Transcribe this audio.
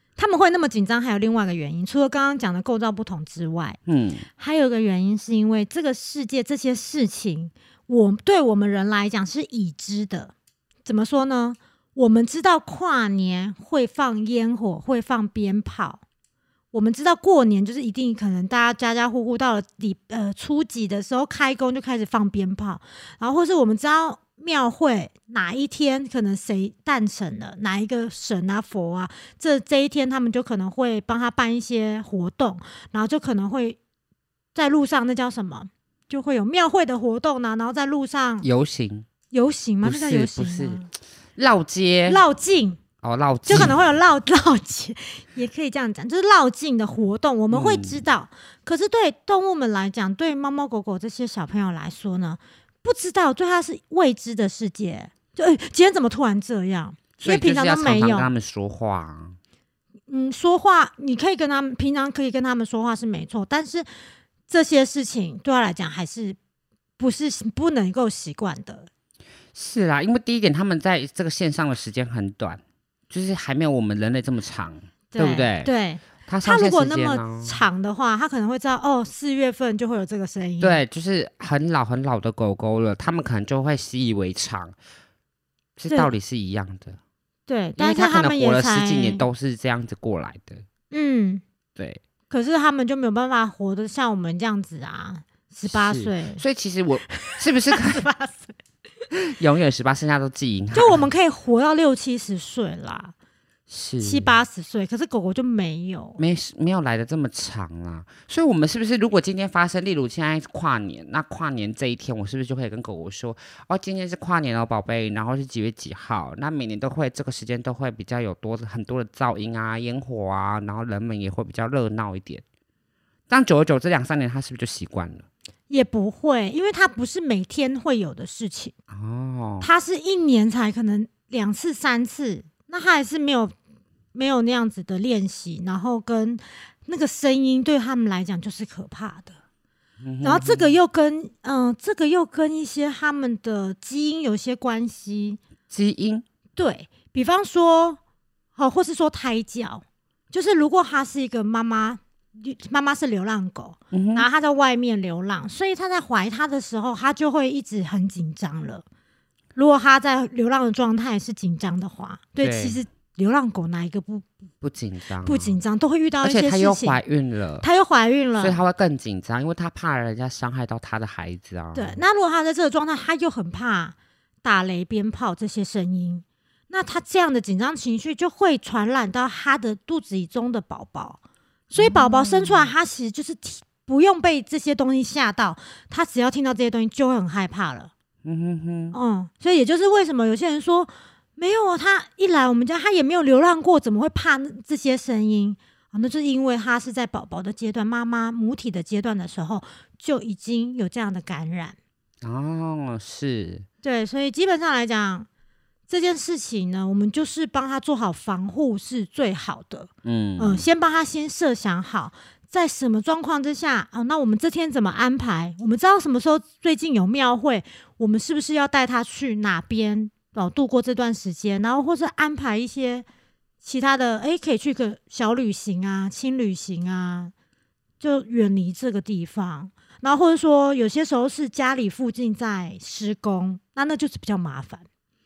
他们会那么紧张，还有另外一个原因，除了刚刚讲的构造不同之外，嗯，还有一个原因是因为这个世界这些事情，我对我们人来讲是已知的。怎么说呢？我们知道跨年会放烟火，会放鞭炮。我们知道过年就是一定可能大家家家户户到了礼呃初几的时候开工就开始放鞭炮，然后或是我们知道庙会哪一天可能谁诞辰了，哪一个神啊佛啊，这这一天他们就可能会帮他办一些活动，然后就可能会在路上那叫什么，就会有庙会的活动呢、啊然后在路上游行游行吗？不这叫是游不行是吗？绕街绕境哦绕就街可能会有绕绕境，也可以这样讲， 就是绕境的活动，我们会嗯知道。可是对动物们来讲，对猫猫狗狗这些小朋友来说呢，不知道对它是未知的世界。就、哎，今天怎么突然这样？因所为以就平是常要都常没常有跟他们说话啊。嗯，说话你可以跟他们平常可以跟他们说话是没错，但是这些事情对他来讲还是不是不能够习惯的。是啦，因为第一点，他们在这个线上的时间很短，就是还没有我们人类这么长。对不对对他他上如线果时那间啊么呢？长的话，他可能会知道哦，四月份就会有这个声音。，对，就是很老很老的狗狗了，他们可能就会习以为常，这对道理是一样的，对，因但为是他可们能活也了才十几年都是这样子过来的。嗯，对，可是他们就没有办法活得像我们这样子啊，十八是岁，所以其实我是不是可十八岁， 以永远十八，剩下都记啊银行？就我们可以活到六七十岁啦，是七八十岁，可是狗狗就没有。没没有来的这么长啦，所以我们是不是如果今天发生，例如现在跨年，那跨年这一天，我是不是就可以跟狗狗说，哦，今天是跨年哦，宝贝，然后是几月几号？那每年都会这个时间都会比较有多很多的噪音啊、烟火啊，然后人们也会比较热闹一点。但久而久之，两三年它是不是就习惯了？也不会，因为它不是每天会有的事情，哦，它是一年才可能两次、三次，那它还是没有没有那样子的练习，然后跟那个声音对他们来讲就是可怕的。然后这个又跟嗯、这个又跟一些他们的基因有些关系，基因对比方说，哦，或是说胎教，就是如果它是一个妈妈，妈妈是流浪狗，嗯然后它在外面流浪，所以它在怀它的时候，它就会一直很紧张了。如果它在流浪的状态是紧张的话，对，对其实流浪狗哪一个不不紧张、不紧，张，都会遇到而一些且事它情。又怀孕了，它又怀孕了所以，它会更紧张，因为它怕人家伤害到它的孩子啊。对，那如果他在这个状态，他又很怕打雷、鞭炮这些声音，那他这样的紧张情绪就会传染到他的肚子里中的宝宝，所以宝宝生出来，嗯他其实就是听不用被这些东西吓到，他只要听到这些东西就会很害怕了。嗯哼哼。嗯，所以也就是为什么有些人说没有啊，他一来我们家，他也没有流浪过，怎么会怕那这些声音？啊，那就是因为他是在宝宝的阶段、妈妈母体的阶段的时候就已经有这样的感染。哦，是，对，所以基本上来讲，这件事情呢，我们就是帮他做好防护是最好的。嗯嗯、先帮他先设想好，在什么状况之下啊、那我们这天怎么安排？我们知道什么时候最近有庙会，我们是不是要带他去哪边哦度过这段时间？然后或是安排一些其他的，诶，可以去个小旅行啊、轻旅行啊，就远离这个地方。然后或者说，有些时候是家里附近在施工，那那就是比较麻烦，